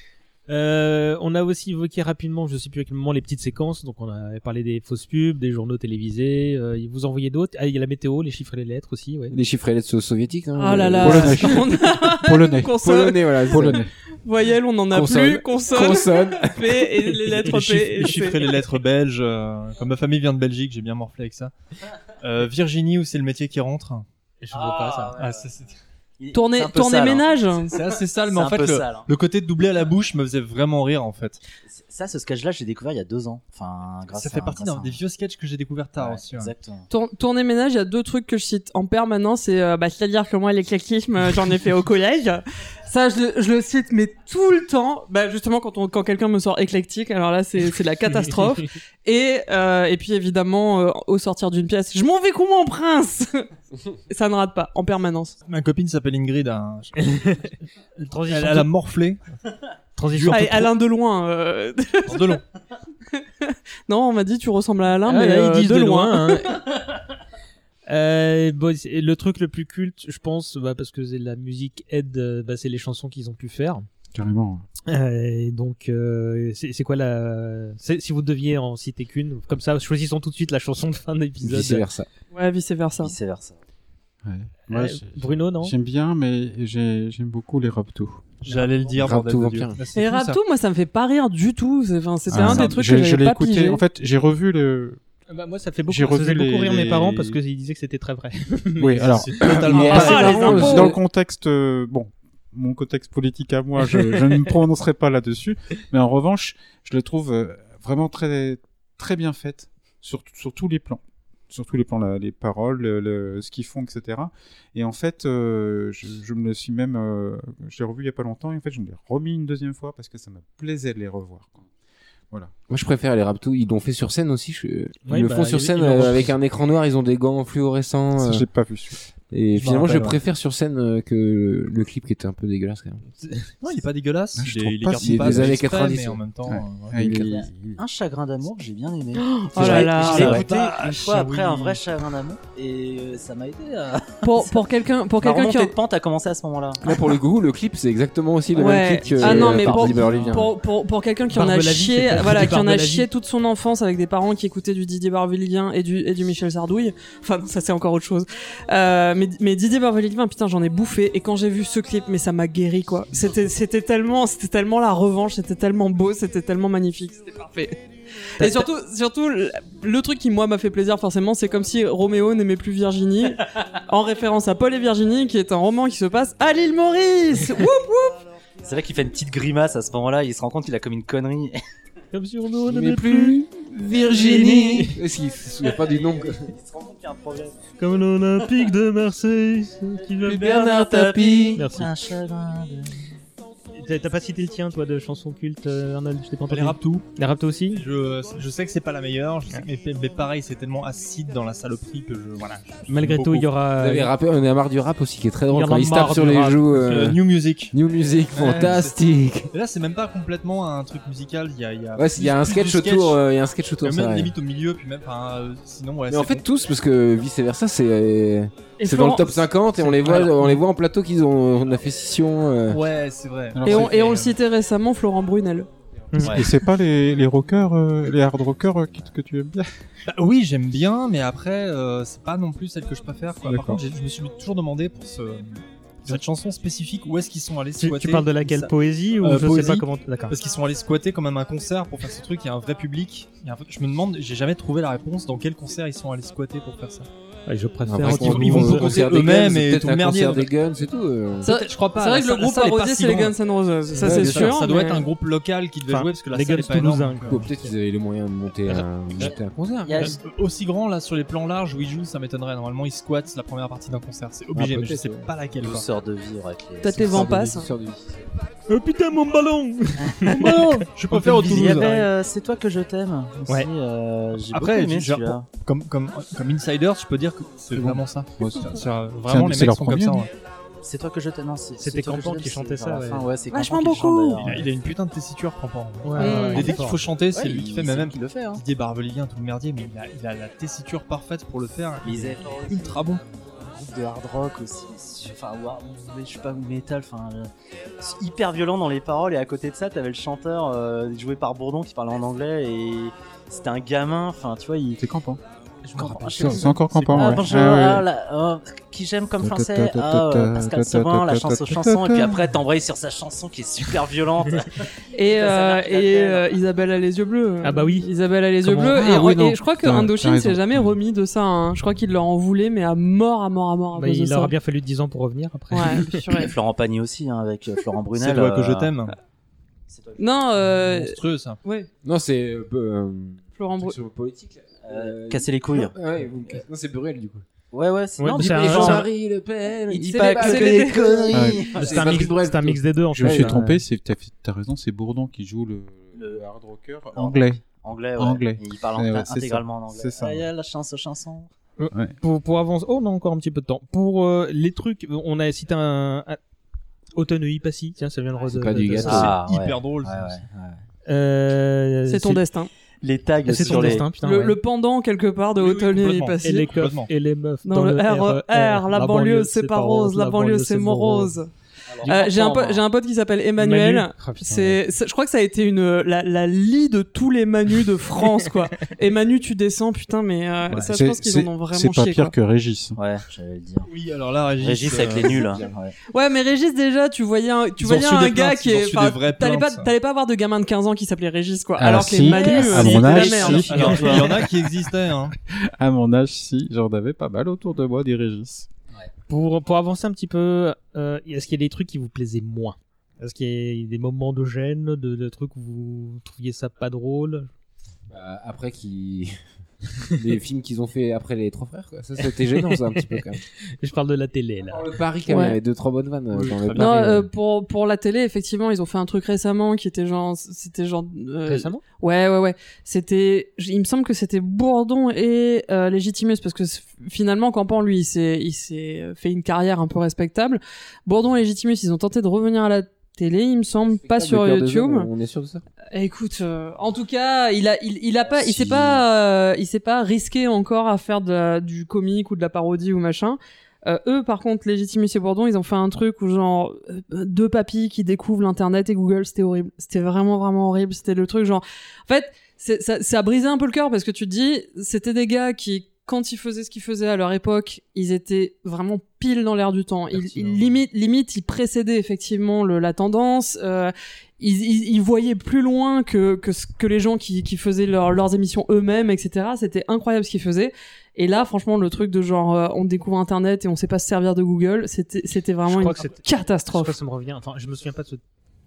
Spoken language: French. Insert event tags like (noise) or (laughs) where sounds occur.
Euh, on a aussi évoqué rapidement, je sais plus à quel moment, les petites séquences. Donc, on a parlé des fausses pubs, des journaux télévisés. euh, il vous envoyez d'autres. Ah, il y a la météo, les chiffres et les lettres aussi. Ouais. Les chiffres et lettres so- soviétiques. Hein, Oh là là. Polonais. (laughs) On a- Polonais. Consonne. Polonais, voilà. c'est ça. Polonais. Voyelle, on en a Consonne. plus. Consonne. Consonne. P et les lettres P. les chiffres, et les C. chiffres et les lettres belges. euh, comme ma famille vient de Belgique, j'ai bien morflé avec (laughs) ça. Euh, Virginie, où c'est le métier qui rentre Je vois pas ça. Ah, c'est- c'est- Tournez- C'est un peu tournez sale, hein. ménage. C'est- C'est assez sale, mais C'est en un fait, peu le, sale, hein. le côté de doubler à la bouche me faisait vraiment rire en fait. Ça, ce sketch-là, j'ai découvert il y a deux ans. Enfin, grâce Ça à- fait partie grâce d'un à- des vieux sketchs que j'ai découvert tard Ouais, aussi. hein. ouais. Exactement. Tour- Tournée ménage, il y a deux trucs que je cite en permanence. Et, euh, bah, C'est-à-dire que moi, l'éclectisme, euh, j'en ai fait au collège. Ça, je, le- je le cite, mais tout le temps. Bah, justement, quand, on- quand quelqu'un me sort éclectique, alors là, c'est c'est la catastrophe. et, euh, et puis, évidemment, euh, au sortir d'une pièce, je m'en vais comment, prince Ça ne rate pas, en permanence. Ma copine s'appelle Ingrid. hein. transition elle, elle a (laughs) morflé. Transition. Ah, et toute Alain de loin. euh, (laughs) de long. non, on m'a dit, tu ressembles à Alain, Ah, mais là, ils euh, disent de, de loin. loin, hein. Euh, bon, c'est- le truc le plus culte, je pense, bah, parce que c'est la musique aide, euh, bah, c'est les chansons qu'ils ont pu faire. Carrément. Euh, et donc, euh, c'est c'est quoi la. c'est- Si vous deviez en citer qu'une, comme ça, choisissons tout de suite la chanson de fin d'épisode. Vice versa. Ouais, vice versa. Vice versa. Ouais. Ouais, Euh, j'ai- Bruno, non J'aime bien, mais j'ai- j'aime beaucoup les raptos. J'allais le dire. Rapto bordel de Dieu. vampire. Ah, c'est Et fou, ça. Rapto, moi, ça me fait pas rire du tout. C'est- enfin, C'était Ah, un ça, des trucs je- que Je j'avais l'ai pas écouté. pigé. En fait, j'ai revu le. Bah, moi, ça fait beaucoup, J'ai ça revu faisait beaucoup les- rire mes parents les- parce qu'ils disaient que c'était très vrai. (laughs) Oui, alors. c'est totalement mais pas assez vrai. marrant, Ah, les impôts. dans le contexte, euh, bon, mon contexte politique à moi, je, je ne me prononcerai pas là-dessus. Mais en revanche, je le trouve euh, vraiment très, très bien faite sur, sur tous les plans. Sur tous les plans, la- les paroles, le- le- ce qu'ils font, etc. Et en fait, euh, je, je me le suis même. euh, je l'ai revu il n'y a pas longtemps et en fait, je me l'ai remis une deuxième fois parce que ça me plaisait de les revoir. quoi. Voilà. Moi, je préfère les raptos. Ils l'ont fait sur scène aussi. je- Ils Oui, le bah, font sur ils- scène ils l'ont euh, refait. avec un écran noir. Ils ont des gants fluorescents. Ça, euh, j'ai pas vu celui-là. Et Je m'en finalement, je rappelle, ouais. préfère sur scène euh, que le clip qui était un peu dégueulasse quand même. Non, il est pas dégueulasse. Ah, je il est, trouve il est pas carton si- pâte, des années exprès, 90, Mais en ouais. même temps, Ouais. euh, voilà. Ah, il est- Un chagrin d'amour que j'ai bien aimé. Oh là là. J'ai Ah, écouté vache, une fois après oui. un vrai chagrin d'amour et euh, ça m'a aidé à. Pour, pour quelqu'un pour (laughs) Bah, Ma quelqu'un qui remontée en- de pente a commencé à ce moment-là. Là, pour le coup, le clip, c'est exactement aussi le Ouais. même clip que euh, ah non mais par pour, Didi Barolivien. pour, pour, pour quelqu'un qui en a Barbelavie, c'est chié pas- voilà Didi qui en a Barbelavie. chié toute son enfance avec des parents qui écoutaient du Didier Barbelivien et du et du Michel Sardouille enfin non, ça c'est encore autre chose euh, mais mais Didier Barbelivien putain j'en ai bouffé et quand j'ai vu ce clip mais ça m'a guéri quoi c'était c'était tellement c'était tellement la revanche c'était tellement beau c'était tellement magnifique c'était parfait et surtout, surtout, le- le truc qui moi m'a fait plaisir forcément, c'est comme si Roméo n'aimait (laughs) plus Virginie, en référence à Paul et Virginie, qui est un roman qui se passe à l'île Maurice. Wouh C'est vrai qu'il fait une petite grimace à ce moment-là, il se rend compte qu'il a commis une (laughs) connerie. Comme si on ne Mais l'aimait plus Virginie Est-ce qu'il se souvient pas du nom quoi il se rend compte qu'il y a un problème. Comme l'Olympique de Marseille, qui va Bernard Tapie Ah. Merci. Un chagrin de... T'as t'as pas cité le tien, toi, de chansons cultes, euh, Arnold Je t'ai pas entendu. Les Raptou. Les Raptou aussi Je, je sais que c'est pas la meilleure, je sais- mais, mais pareil, c'est tellement acide dans la saloperie que je. Voilà. je- Malgré j'aime tout, il y beaucoup. aura. euh, Vous avez rappé, on est à marre du rap aussi, qui est très drôle Il y en quand a il se marre tape sur du les rap. joues. Euh, new music. New music, Ouais, fantastique. c'est- Et là, c'est même pas complètement un truc musical. Il y a, il y a Ouais, il y a plus- un plus sketch de autour, euh, il y a un sketch autour, Même c'est vrai. limite au milieu, puis même. enfin, euh, sinon, ouais. Mais en c'est fait bon. tous parce que vice versa c'est euh, Et c'est dans le Florent- top 50 et on les voit Voilà. on les voit en plateau qu'ils ont on a fait scission. euh. Ouais, c'est vrai. Et on, et on le citait récemment, Florent Brunel. Et c'est pas les, les rockers, euh, les hard rockers euh, qui- que tu aimes bien Bah oui, j'aime bien, mais après, euh, c'est pas non plus celle que je préfère. Quoi. Par D'accord. contre, j'ai- je me suis toujours demandé pour ce- pour cette chanson spécifique où est-ce qu'ils sont allés Tu- tu squatter. parles de laquelle, Euh, Poésie ou je sais pas comment- d'accord. Parce qu'ils sont allés squatter quand même un concert pour faire ce truc. Il y a un vrai public. Il y a un- Je me demande, j'ai jamais trouvé la réponse dans quel concert ils sont allés squatter pour faire ça. Ouais, je préfère. Ils vont- Après, ils vont un se concert euh, concert des eux-mêmes Guns, et peut-être tout un merdier. concert des guns et tout. euh. Ça- Je crois pas. c'est vrai la que le salle- la groupe salle à est pas rosé, si c'est les grande. Guns N' Roses. Ça, Ouais, c'est bien sûr. Ça doit mais- être un groupe local qui devait Enfin, jouer parce que la les salle Guns est pas énorme, Toulousains, quoi. Ou peut-être qu'ils avaient les moyens de monter un, monter un concert. Il y a- Euh, Aussi grand là sur les plans larges où ils jouent, ça m'étonnerait. Normalement, ils squattent la première partie d'un concert. C'est obligé, Ah, mais je peut-être, sais ouais. pas laquelle. quoi. Douceur de vivre avec les. (laughs) T'as tes vents passent. hein. Oh putain, mon ballon Mon ballon Je préfère au Il y Toulouse. avait euh, C'est toi que je t'aime. aussi, Ouais. euh, j'ai Après, beaucoup aimé genre, celui-là. pour- comme, comme, comme insider, je peux dire que c'est bon. vraiment ça. Ouais, C'est- c'est- c'est- euh, vraiment, les c'est mecs leur sont comme premier, ça. non ouais. C'est toi que je t'aime. non, c'est- C'était c'est toi que Campan je t'aime, qui c'est chantait vers la ça, fin, ouais. ouais, c'est Vachement Campan qui chante, beaucoup. d'ailleurs, Il a, il a une putain de tessiture, Campan. Ouais, Et ouais, ouais. dès qu'il faut chanter, c'est Ouais, lui qui il- fait, mais c'est même lui qui le fait, hein. Didier Barbelivien, tout le merdier, mais il a, il a la tessiture parfaite pour le faire. Il est ultra bon. groupe de hard rock aussi, mais- enfin, war- mais je sais pas, ou metal, enfin, euh, c'est hyper violent dans les paroles. Et à côté de ça, t'avais le chanteur euh, joué par Bourdon qui parlait en anglais et c'était un gamin, enfin, tu vois, il. C'est Campan. Je comprends pas, je sais C'est plus. encore Campan, Ah, ouais. bonjour, Ah, ouais. ah, là, oh, qui j'aime comme français, ah, euh, Pascal Sevran, la chanson chanson, et puis après t'embrayes sur sa chanson qui est super violente. Et, Ça, ça euh, marque la et peine. euh, Isabelle a les yeux bleus. Ah bah oui. Isabelle a les yeux Comment- bleus. Ah et, oui, et non, je crois que putain, Indochine t'as s'est raison. jamais remis de ça. hein. Je crois qu'il leur en voulait, mais à mort, à mort, à mort à Bah, cause de il ça. aura bien fallu 10 ans pour revenir après. Ouais, purée. Et Florent Pagny aussi, hein, avec euh, Florent Brunel. C'est toi que je euh, t'aime. Non, euh, Monstrueux ça. ouais, Non c'est euh, euh, Florent Brou- sur le politique. là. Euh, Casser les couilles. Non, ouais, vous me cassez- non, c'est Burel du coup. Ouais, ouais, c'est Ouais, non, bah, mais mais c'est les un- gens- c'est un- Marie Le Pen, Il il fait pas pas que que des des conneries. Ouais. Ah, C'est un, mix- c'est un mix des deux en Je fait. hein. me suis Ouais. trompé, c'est t'as t'as raison, c'est Bourdon qui joue le, le hard rocker anglais. Anglais, ouais. Anglais. Il parle en- Ouais, ouais, c'est ça. intégralement en anglais. C'est ça. Ah, il y a la chance aux chansons. Euh, Ouais. Pour, pour avancer, oh, on a encore un petit peu de temps. Pour euh, les trucs, on a cité un. un- Automne Passy, tiens, ça vient de Rose. pas du de- gâteau. Ah, C'est ouais. hyper drôle. Ouais, ça. ouais, ouais. Euh, c'est ton destin. Les tags C'est sur ton les. destin, putain. le, ouais. le pendant quelque part de Oui, oui, Hôtel complètement. Et les Passy. coffres Complètement. et les meufs. Dans le E RER, la banlieue c'est pas rose, la banlieue c'est morose. Euh, J'ai un, po- j'ai un pote qui s'appelle Emmanuel. Manu. Ah, putain, C'est, c'est- je crois que ça a été une la, la lie de tous les Manus de France quoi. Et Manu, tu descends, putain, mais euh, Ouais. ça, je C'est- pense qu'ils c'est- en ont vraiment C'est pas chié, pire quoi. que Régis. hein. Ouais, j'allais le dire. Oui, alors là, Régis. Régis avec euh, les nuls. hein. (laughs) Ouais. Ouais, mais Régis déjà, tu voyais un, tu Ils ont voyais reçu un des gars plaintes, qui ils ont est, reçu enfin, des vraies t'allais pas, plaintes. t'allais pas avoir de gamin de 15 ans qui s'appelait Régis quoi. Ah, Alors que si. les Ah, Manu, euh, à mon c'était la âge, merde. si. Il y en- il y en a qui existaient. Hein. À mon âge, si, j'en avais pas mal autour de moi des Régis. Pour, pour avancer un petit peu, euh, est-ce qu'il y a des trucs qui vous plaisaient moins Est-ce qu'il y a des moments de gêne, de, de trucs où vous trouviez ça pas drôle Bah, après qui (laughs) les films qu'ils ont fait après les trois frères quoi. Ça c'était gênant ça un petit peu (laughs) quand même. Je parle de la télé là. Le Paris quand même, Ouais. il y avait deux trois bonnes vannes euh, Oui, dans très le bien. Non, Paris, euh, ouais. pour pour la télé, effectivement, ils ont fait un truc récemment qui était genre, c'était genre. euh, Récemment Ouais, ouais, ouais. C'était, j- il me semble que c'était Bourdon et euh, Légitimus parce que c- finalement, Campan, lui, il s'est, il s'est euh, fait une carrière un peu respectable. Bourdon et Légitimus, ils ont tenté de revenir à la télé, il me semble, pas Spectacle sur de Cœur de YouTube. Zone, On est sûr de ça Écoute, euh, en tout cas, il a, il, il a pas, il Si. s'est pas, euh, il s'est pas risqué encore à faire de la- du comique ou de la parodie ou machin. Euh, eux, par contre, Légitimus et Bourdon, ils ont fait un truc où genre euh, deux papis qui découvrent l'internet et Google, c'était horrible. C'était vraiment vraiment horrible. C'était le truc genre. En fait, c'est- ça, ça a brisé un peu le cœur parce que tu te dis, c'était des gars qui, quand ils faisaient ce qu'ils faisaient à leur époque, ils étaient vraiment pile dans l'air du temps. Ils, Pertinent. ils limite, limite, ils précédaient effectivement le, la tendance. euh, ils, ils, ils voyaient plus loin que, que, ce- que les gens qui, qui faisaient leur- leurs émissions eux-mêmes, etc. C'était incroyable ce qu'ils faisaient. Et là, franchement, le truc de genre, euh, on découvre Internet et on sait pas se servir de Google, c'était c'était Je vraiment crois une que c'était- Je sais catastrophe. pas, ça me revient. Enfin, je me souviens pas de ce